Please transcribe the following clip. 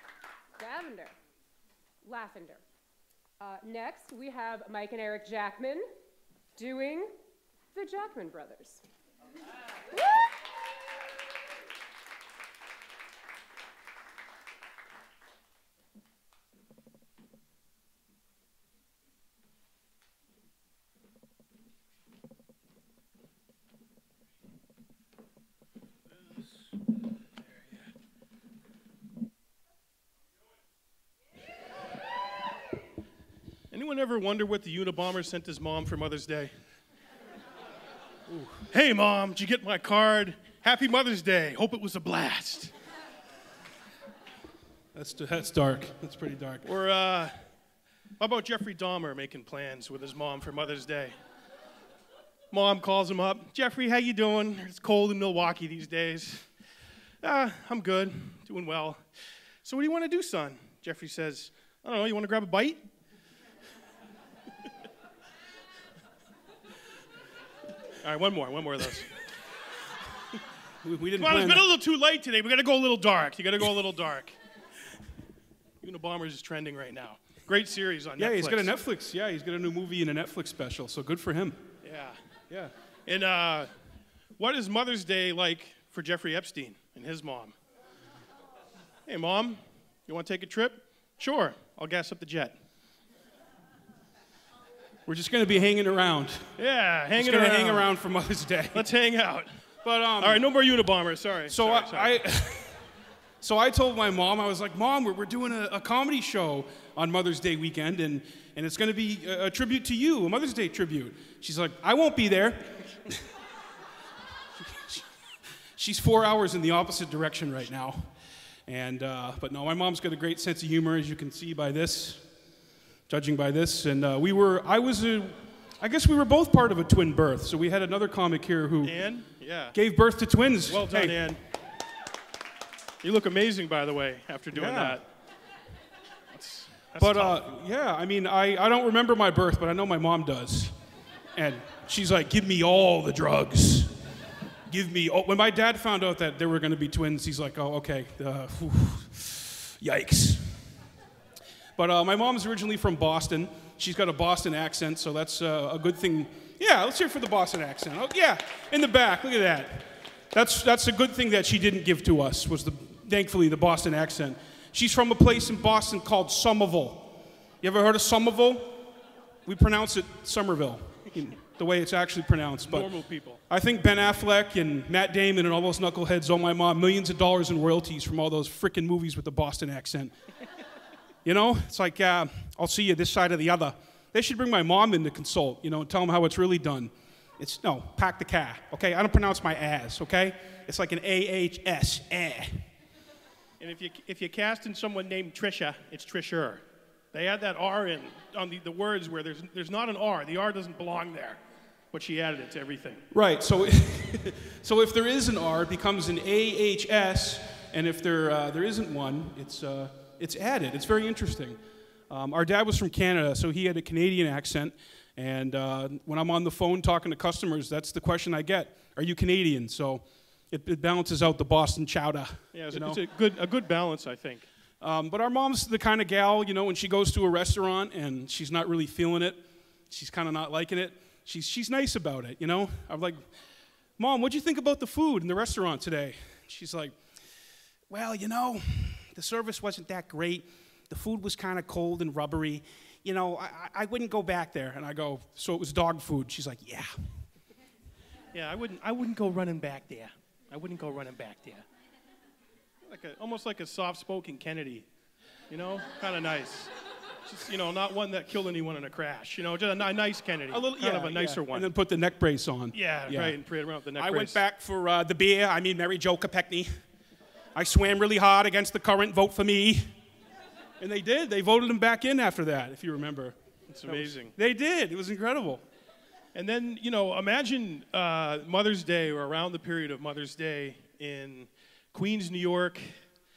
lavender. Lavender. Uh, next, we have Mike and Eric Jackman doing the Jackman Brothers. Anyone ever wonder what the Unabomber sent his mom for Mother's Day? Ooh. Hey, mom, did you get my card? Happy Mother's Day. Hope it was a blast. That's, that's dark. That's pretty dark. Or, uh, how about Jeffrey Dahmer making plans with his mom for Mother's Day? Mom calls him up. Jeffrey, how you doing? It's cold in Milwaukee these days. Ah, I'm good, doing well. So what do you want to do, son? Jeffrey says, I don't know, you want to grab a bite? All right, one more, one more of those. We, we didn't Come on, it's been a little too late today. We got to go a little dark. You got to go a little dark. Unabomber is trending right now. Great series on Netflix. Yeah, Netflix. he's got a Netflix. Yeah, he's got a new movie and a Netflix special. So good for him. Yeah. Yeah. And uh, what is Mother's Day like for Jeffrey Epstein and his mom? Hey, mom, you want to take a trip? Sure, I'll gas up the jet. We're just going to be hanging around. Yeah, Just hanging going around. hang around for Mother's Day. Let's hang out. But um, All right, no more Unabomber. Sorry. So sorry, I, sorry. I so I told my mom, I was like, Mom, we're, we're doing a, a comedy show on Mother's Day weekend, and, and it's going to be a, a tribute to you, a Mother's Day tribute. She's like, I won't be there. She's four hours in the opposite direction right now. And, uh, but no, my mom's got a great sense of humor, as you can see by this, judging by this. And uh, we were, I was a, I guess we were both part of a twin birth. So we had another comic here who Ann? Yeah. gave birth to twins. Well done, Hey, Ann. You look amazing, by the way, after doing Yeah. that. That's, that's But uh, yeah, I mean, I, I don't remember my birth, but I know my mom does. And she's like, give me all the drugs. Give me all. When my dad found out that there were going to be twins, he's like, oh, okay. Uh, whew, yikes. But uh, my mom's originally from Boston. She's got a Boston accent, so that's uh, a good thing. Yeah, let's hear for the Boston accent. Oh, yeah, in the back. Look at that. That's, that's a good thing that she didn't give to us, was the, thankfully the Boston accent. She's from a place in Boston called Somerville. You ever heard of Somerville? We pronounce it Somerville, the way it's actually pronounced. But Normal people. I think Ben Affleck and Matt Damon and all those knuckleheads owe my mom millions of dollars in royalties from all those freaking movies with the Boston accent. You know, it's like, uh, I'll see you this side or the other. They should bring my mom in to consult, you know, and tell them how it's really done. It's, no, pack the car, okay? I don't pronounce my ass, okay? It's like an A-H-S, eh. And if you if you cast in someone named Trisha, it's Trisher. They add that R in on the, the words where there's there's not an R. The R doesn't belong there, but she added it to everything. Right. So, so if there is an R, it becomes an AHS, and if there uh, there isn't one, it's uh, it's added. It's very interesting. Um, our dad was from Canada, so he had a Canadian accent. And uh, when I'm on the phone talking to customers, that's the question I get: Are you Canadian? So it, it balances out the Boston chowder. Yeah, it's, you a, know? it's a good a good balance, I think. Um, but our mom's the kind of gal, you know, when she goes to a restaurant and she's not really feeling it, she's kind of not liking it. She's she's nice about it, you know. I'm like, Mom, what'd you think about the food in the restaurant today? She's like, Well, you know, the service wasn't that great. The food was kind of cold and rubbery. You know, I, I- I wouldn't go back there. And I go, So it was dog food. She's like, Yeah. Yeah, I wouldn't I wouldn't go running back there. I wouldn't go running back there. Like a almost like a soft-spoken Kennedy, you know, kind of nice. Just you know, not one that killed anyone in a crash. You know, just a ni- nice Kennedy, A little, kind yeah, of a nicer yeah. one. And then put the neck brace on. yeah, right, and parade around the neck I brace. went back for uh, the beer. I mean, Mary Jo Kopechne. I swam really hard against the current. Vote for me. And they did. They voted him back in after that, if you remember. It's amazing. They did. It was incredible. And then, you know, imagine uh, Mother's Day or around the period of Mother's Day in Queens, New York,